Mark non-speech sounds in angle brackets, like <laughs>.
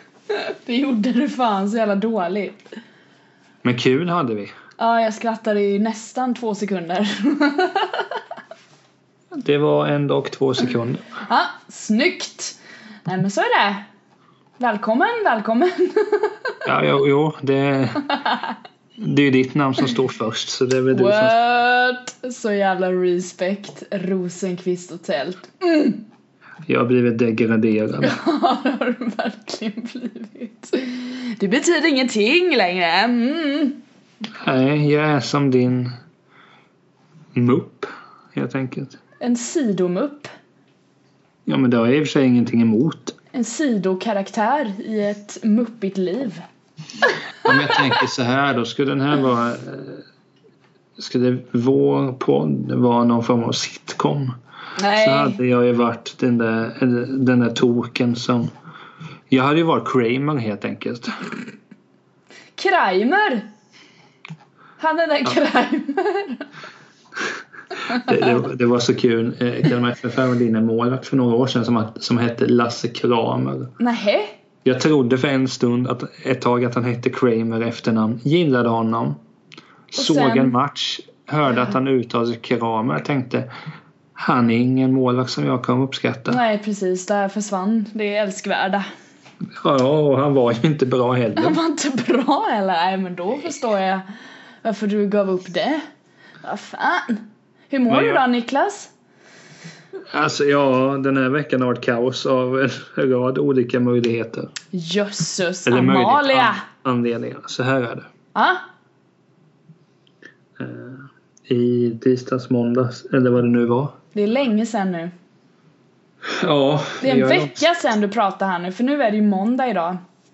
Det gjorde du fan så jävla dåligt. Men kul hade vi. Ja, jag skrattade i nästan två sekunder. <laughs> Det var en och två sekunder. Ja, snyggt! Nej men så är det. Välkommen, välkommen. Ja, jo, jo det, det är ju ditt namn som står först så det är väl du som... What? Så jävla respect. Rosenqvist och tält. <laughs> Jag har blivit degraderad. Ja, det har du verkligen blivit. Det betyder ingenting längre. Mm. Nej, jag är som din mupp helt enkelt. En sidomupp. Ja, men det har jag i och för sig ingenting emot. En sidokaraktär i ett muppigt liv. Om jag tänker så här då, skulle den här vara... eh, Skulle vår podd vara någon form av sitcom så Nej. hade jag ju varit den där, eller den där token som... Jag hade ju varit Kramer helt enkelt. Kramer! Han är den Kramer. Det, det, det var så kul. Eh, Kalmar FF hade in en målvakt för några år sedan som, att- som hette Lasse Kramer. Nähä? Jag trodde för en stund, att, ett tag, att han hette Kramer i efternamn. Gillade honom. Såg sen- en match. Hörde att han uttalade sig Kramer. Tänkte, han är ingen målvakt som jag kan uppskatta. Nej precis, där försvann det älskvärda. Ja, och han var ju inte bra heller. Det <laughs> var inte bra eller? Nej men då förstår jag varför du gav upp det. Vad fan? Hur mår Vad du gör- då Niklas? Alltså ja, den här veckan har varit kaos av en rad olika möjligheter. Jösses Eller möjligt Amalia! an- anledningar. Så här är det. Ja, I tisdags, måndags, eller vad det nu var. det är länge sedan nu. Ja, Det är en jag- vecka sedan du pratade här nu för nu är det ju måndag idag.